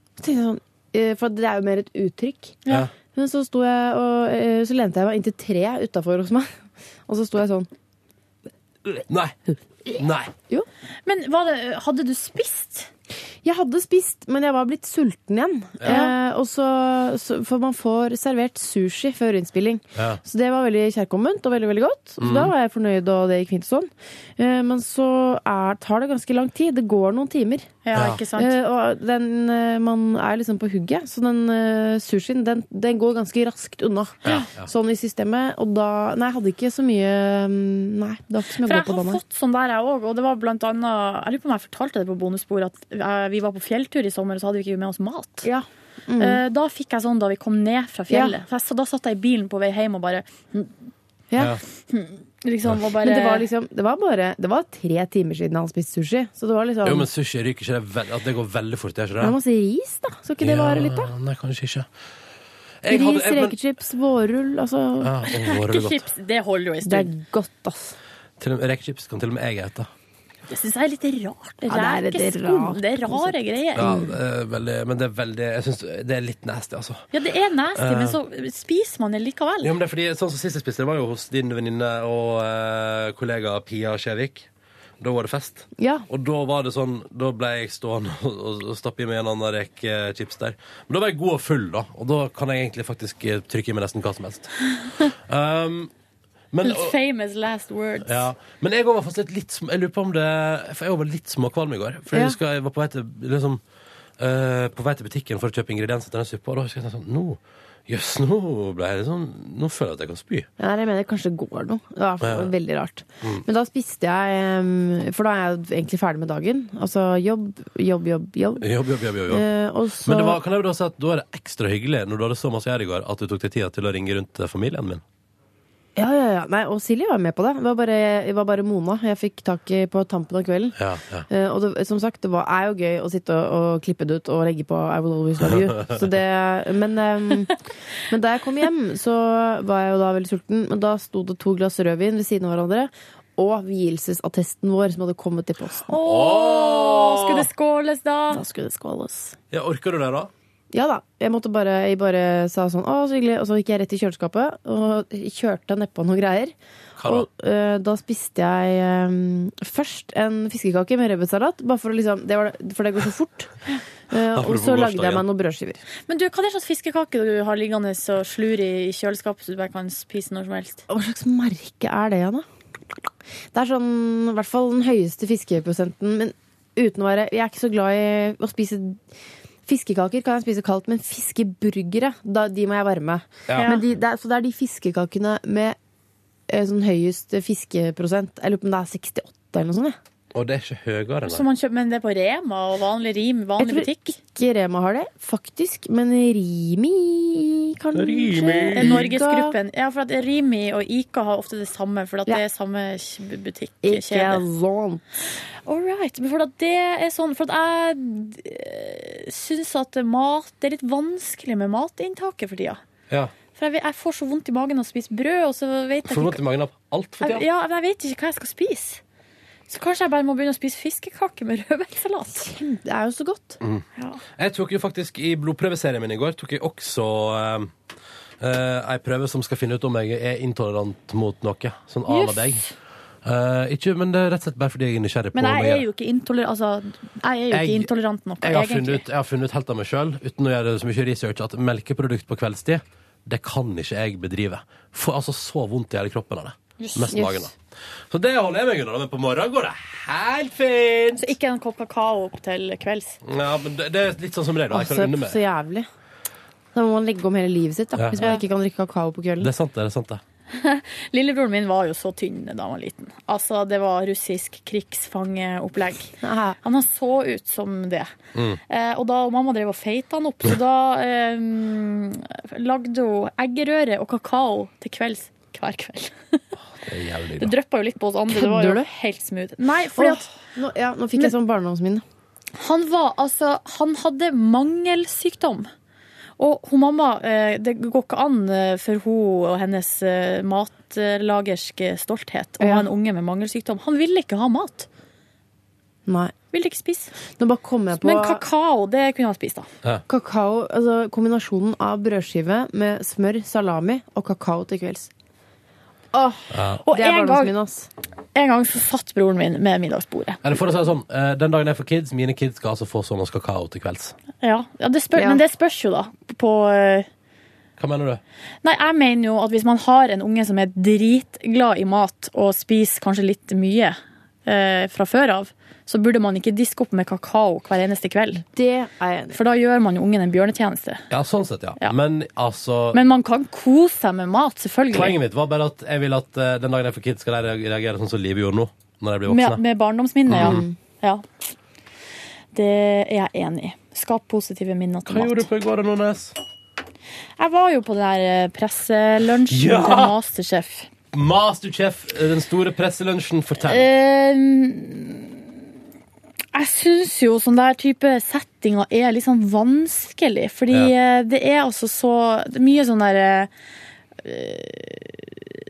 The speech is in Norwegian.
Så tenkte jeg sånn, eh, For det er jo mer et uttrykk. Ja. Men så, sto jeg og, eh, så lente jeg meg inntil tre utafor hos meg, og så sto jeg sånn. Nei. Nei. Jo. Men hadde du spist? Jeg hadde spist, men jeg var blitt sulten igjen. Ja. Eh, og så, så, for man får servert sushi før innspilling. Ja. Så det var veldig kjærkomment og veldig veldig godt. Så Mm. da var jeg fornøyd, og det gikk fint og sånn. Eh, men så er, tar det ganske lang tid. Det går noen timer. Ja, Ja. ikke sant? Eh, og den, eh, man er liksom på hugget, så den eh, sushien den, den går ganske raskt unna. Ja, ja. Sånn i systemet. Og da Nei, jeg hadde ikke så mye mm, Nei, det var ikke så mye For å jeg gå på da, har nei. fått sånn der, jeg òg. Og det var blant annet Jeg lurer på om jeg fortalte det på bonusspor, at eh, vi var på fjelltur i sommer, og så hadde vi ikke med oss mat. Mm. Eh, Da fikk jeg sånn da vi kom ned fra fjellet. Ja. For jeg, sa- da satt jeg i bilen på vei hjem og bare mm, Ja. mm, Liksom, og bare Men det var liksom Det var bare Det var tre timer siden han spiste sushi. Så det var liksom Jo, men sushi ryker ikke det veld, at det går veldig fort, gjør Men det var ikke det? masse ris, da. Så ikke det vare litt, da? Nei, kanskje ikke. Jeg hadde- Ris, jeg- men- rekechips, vårrull, altså Ja, og vårrull er godt. Rekechips, det holder jo en Det er godt, ass. Til og med- Rekechips kan til og med jeg ete. Det syns jeg er litt rart. Ja, det er litt Rekeskum, rart. Det er rare greier. Ja, Mm. det er veldig, men det er veldig Jeg syns det er litt nasty, altså. Ja, det er nasty, Eh. men så spiser man det likevel. Ja, men det er fordi, sånn som Sist jeg spiste, det var jo hos din venninne og eh, kollega Pia Skjevik. Da var det fest. Ja. Og da var det sånn, da ble jeg stående og, og, og stappe i meg en annen rekechips der. Men da var jeg god og full, da. Og da kan jeg egentlig faktisk eh, trykke i meg nesten hva som helst. Um, men, og, Famous last words. ja. men jeg òg var faktisk litt, litt sm- Jeg lurer på om det For jeg var litt småkvalm i går. For Ja. jeg husker jeg var på vei til liksom, eh, På vei til butikken for å kjøpe ingredienser til den suppa, og da husker jeg sånn Nå, jøss, nå ble jeg liksom Nå føler jeg at jeg kan spy. Ja, jeg mener kanskje det går noe. Det var Ja. veldig rart. Mm. Men da spiste jeg em, For da er jeg jo egentlig ferdig med dagen. Altså jobb, jobb, jobb, Jobb, jobb. jobb, jobb. jobb, jobb. Eh, og så Men det var, kan jeg jo da si at da er det ekstra hyggelig når du hadde så masse å gjøre i går, at du tok deg tida til å ringe rundt til familien min. Ja, ja, ja. Nei, og Silje var med på det. Det var bare, det var bare Mona jeg fikk tak i på tampen av kvelden. Ja, ja. Eh, og det, som sagt, det var, er jo gøy å sitte og, og klippe det ut og legge på I Will Always Love You. Så det, men, em, men da jeg kom hjem, så var jeg jo da veldig sulten. Men da sto det to glass rødvin ved siden av hverandre. Og vielsesattesten vår som hadde kommet i posten. Åh, skulle det skåles, da? Da skulle det skåles. Ja, orker du det, da? Ja da. Jeg måtte bare, jeg bare sa sånn 'Å, så hyggelig', og så gikk jeg rett i kjøleskapet og kjørte nedpå noen greier. Hva da? Og eh, da spiste jeg eh, først en fiskekake med rødbetsalat, bare for å liksom det var, det- For det går så fort. Eh, Da får og du så på lagde jeg gårsdagen. meg noen brødskiver. Men du, hva er det slags fiskekake du har liggende og slur i kjøleskapet, så du bare kan spise når som helst? Hva slags merke er det, Anna? Det er sånn i hvert fall den høyeste fiskeprosenten, men uten å være Jeg er ikke så glad i å spise Fiskekaker kan jeg spise kaldt, men fiskeburgere, da, de må jeg varme. Ja. Men de, det er, så det er de fiskekakene med eh, sånn høyest fiskeprosent. Jeg lurer på om det er 68 eller noe sånt. jeg. Og det er ikke høyere, Så man kjøper, men det er på Rema og vanlig Rim, vanlig Jeg tror butikk. Ikke Rema har det, faktisk, men Rimi, kanskje? Det er Ica. Eh, Norgesgruppen. Ja, for at Rimi og Ica har ofte det samme, for at det er samme kj- butikk. Ikke kjede. sant. All right. Men for at det er sånn For at jeg syns at mat Det er litt vanskelig med matinntaket for tida. Ja. For jeg, vet- jeg får så vondt i magen av å spise brød, og så vet jeg Får vondt i magen av alt for jeg, tida. ja, men jeg vet ikke hva jeg skal spise. Så kanskje jeg bare må begynne å spise fiskekake med rødbetsalat. Det er jo så godt. Mm. Jeg tok jo faktisk i blodprøveserien min i går tok jeg også eh, eh, ei prøve som skal finne ut om jeg er intolerant mot noe. Sånn à la Juff. deg. Eh, ikke, men det er rett og slett bare fordi jeg er nysgjerrig på Men om jeg jeg er jo ikke intolerant altså, Jeg er jo ikke Jeg- intolerant nok, Jeg har, egentlig. funnet ut, jeg har funnet ut helt av meg sjøl, uten å gjøre så mye research, at melkeprodukt på kveldstid, det kan ikke jeg bedrive. Får altså så vondt i hele kroppen av det. Yes. Mest Yes. magen, da. Så det holder jeg meg unna, men på morgenen går det helt fint. Så ikke en kopp kakao opp til kvelds. Ja, men det, det er litt sånn som deg, da. Jeg kan unne Altså, så meg. jævlig. Da må man legge om hele livet sitt, da, Ja. hvis man ikke kan drikke kakao på kvelden. Det er sant, det. det er sant det. Lillebroren min var jo så tynn da han var liten. Altså, det var russisk krigsfangeopplegg. Han så ut som det. Mm. Eh, og da og mamma drev og feita han opp, så da eh, lagde hun eggerøre og kakao til kvelds hver kveld. Det er jævlig Det dryppa jo litt på oss andre. Det var Kødder jo du? helt smooth. Nei, fordi Åh, at nå, ja, nå fikk jeg sånn barndomsminne. Han var altså Han hadde mangelsykdom. Og hun mamma eh, Det går ikke an eh, for hun og hennes eh, matlagerske stolthet å ha en unge med mangelsykdom. Han ville ikke ha mat. Nei. Ville ikke spise. Nå bare kom jeg på Men kakao, det kunne han spist, da. Kakao, altså kombinasjonen av brødskive med smør, salami og kakao til kvelds. Åh, Og det er en gang- barndomsminnet, ass. En gang så satt broren min med middagsbordet. Eller for å si det sånn, eh, den dagen jeg får kids, mine kids skal altså få sånn og kakao til kvelds. Ja, ja, det spør, Ja. Men det spørs jo, da. På eh, Hva mener du? Nei, jeg mener jo at hvis man har en unge som er dritglad i mat og spiser kanskje litt mye eh, fra før av, så burde man ikke diske opp med kakao hver eneste kveld. Det er jeg enig For da gjør man jo ungen en bjørnetjeneste. Ja, sånn sett, ja. Men altså Men man kan kose seg med mat, selvfølgelig. Poenget mitt var bare at jeg vil at eh, den dagen jeg får kids, skal de reagere sånn som Live gjorde nå. Når de blir voksne. Med, med barndomsminnet, ja. Mm. ja. Det er jeg enig i. Skap positive minner til Hva mat. gjorde du på i går, da, Nordnes? Jeg var jo på den der eh, presselunsjen Ja! til Masterchef. Masterchef, eh, den store presselunsjen, fortell. Eh, jeg syns jo sånn der type settinger er litt sånn vanskelig, fordi eh, det er altså så det er mye sånn der eh,